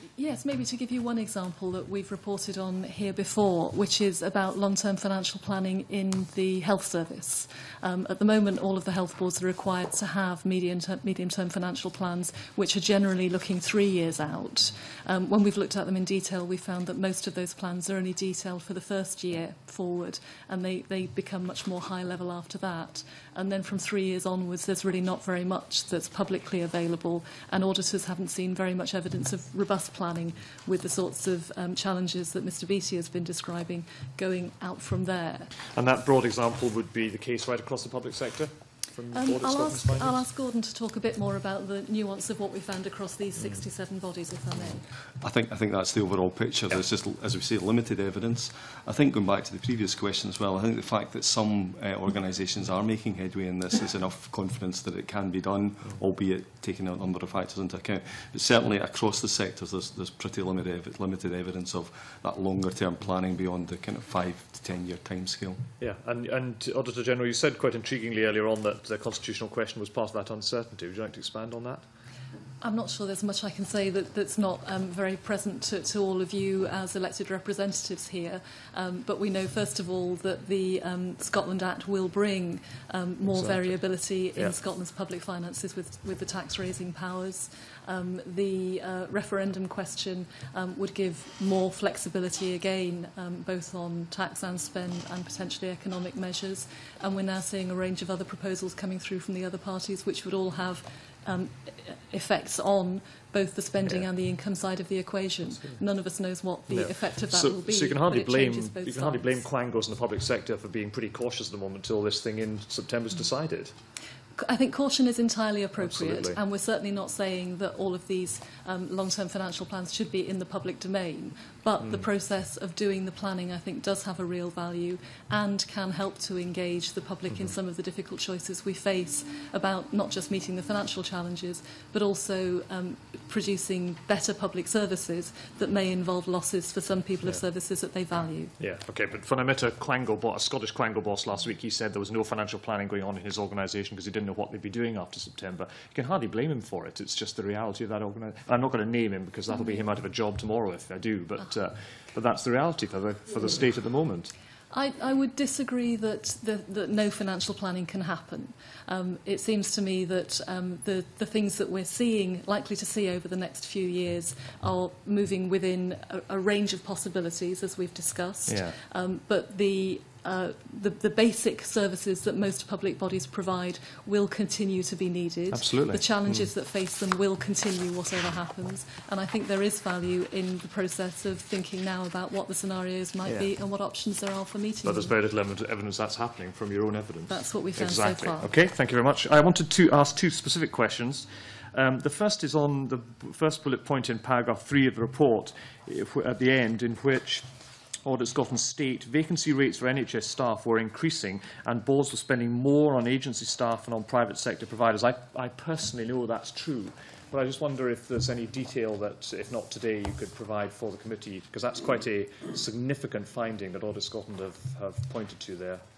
Yes, maybe to give you one example that we've reported on here before, which is about long-term financial planning in the health service. Um, at the moment, all of the health boards are required to have medium-term medium financial plans, which are generally looking three years out. Um, when we've looked at them in detail, we found that most of those plans are only detailed for the first year forward, and they, they become much more high level after that. And then from three years onwards, there's really not very much that's publicly available, and auditors haven't seen very much evidence of robust planning with the sorts of um, challenges that Mr Beattie has been describing going out from there. And that broad example would be the case right across the public sector? from um, Board of I'll ask, I'll ask Gordon to talk a bit more about the nuance of what we found across these 67 bodies, if I may. I think, I think that's the overall picture. Yeah. There's just, as we say, limited evidence. I think going back to the previous question as well, I think the fact that some uh, organisations are making headway in this is enough confidence that it can be done, albeit taking a number of factors into account. But certainly across the sectors, there's, there's pretty limited, ev limited evidence of that longer term planning beyond the kind of five to ten year timescale. Yeah, and, and Auditor General, you said quite intriguingly earlier on that the constitutional question was part of that uncertainty. Would you like to expand on that? I'm not sure there's much I can say that, that's not um, very present to, to all of you as elected representatives here. Um, but we know, first of all, that the um, Scotland Act will bring um, more exactly. variability yeah. in Scotland's public finances with, with the tax raising powers. Um, the uh, referendum question um, would give more flexibility again, um, both on tax and spend and potentially economic measures. And we're now seeing a range of other proposals coming through from the other parties, which would all have um, effects on both the spending yeah. and the income side of the equation. None of us knows what the no. effect of that so, will be. So you can hardly blame you can hardly blame Quangos and the public sector for being pretty cautious at the moment until this thing in September is mm. decided. I think caution is entirely appropriate, Absolutely. and we're certainly not saying that all of these um, long-term financial plans should be in the public domain. But the Mm. process of doing the planning, I think, does have a real value and can help to engage the public Mm-hmm. in some of the difficult choices we face about not just meeting the financial challenges, but also um, producing better public services that may involve losses for some people of services that they value. Yeah, okay, but when I met a quango boss, a Scottish quango boss last week, he said there was no financial planning going on in his organisation because he didn't know what they'd be doing after September. You can hardly blame him for it. It's just the reality of that organisation. I'm not going to name him because that'll be him out of a job tomorrow if I do, but, but, uh, but that's the reality for the, for the state at the moment. I, I would disagree that, the, that no financial planning can happen. Um, it seems to me that um, the, the things that we're seeing, likely to see over the next few years, are moving within a, a range of possibilities, as we've discussed. Yeah. Um, but the uh, the, the basic services that most public bodies provide will continue to be needed. Absolutely. The challenges that face them will continue whatever happens. And I think there is value in the process of thinking now about what the scenarios might Yeah. be and what options there are for meeting But there's them. very little evidence that's happening from your own evidence. That's what we found exactly. so far. Okay, thank you very much. I wanted to ask two specific questions. Um, the first is on the first bullet point in paragraph three of the report, if, at the end, in which Audit Scotland state vacancy rates for NHS staff were increasing and boards were spending more on agency staff and on private sector providers. I, I personally know that's true, but I just wonder if there's any detail that, if not today, you could provide for the committee, because that's quite a significant finding that Audit Scotland have, have pointed to there.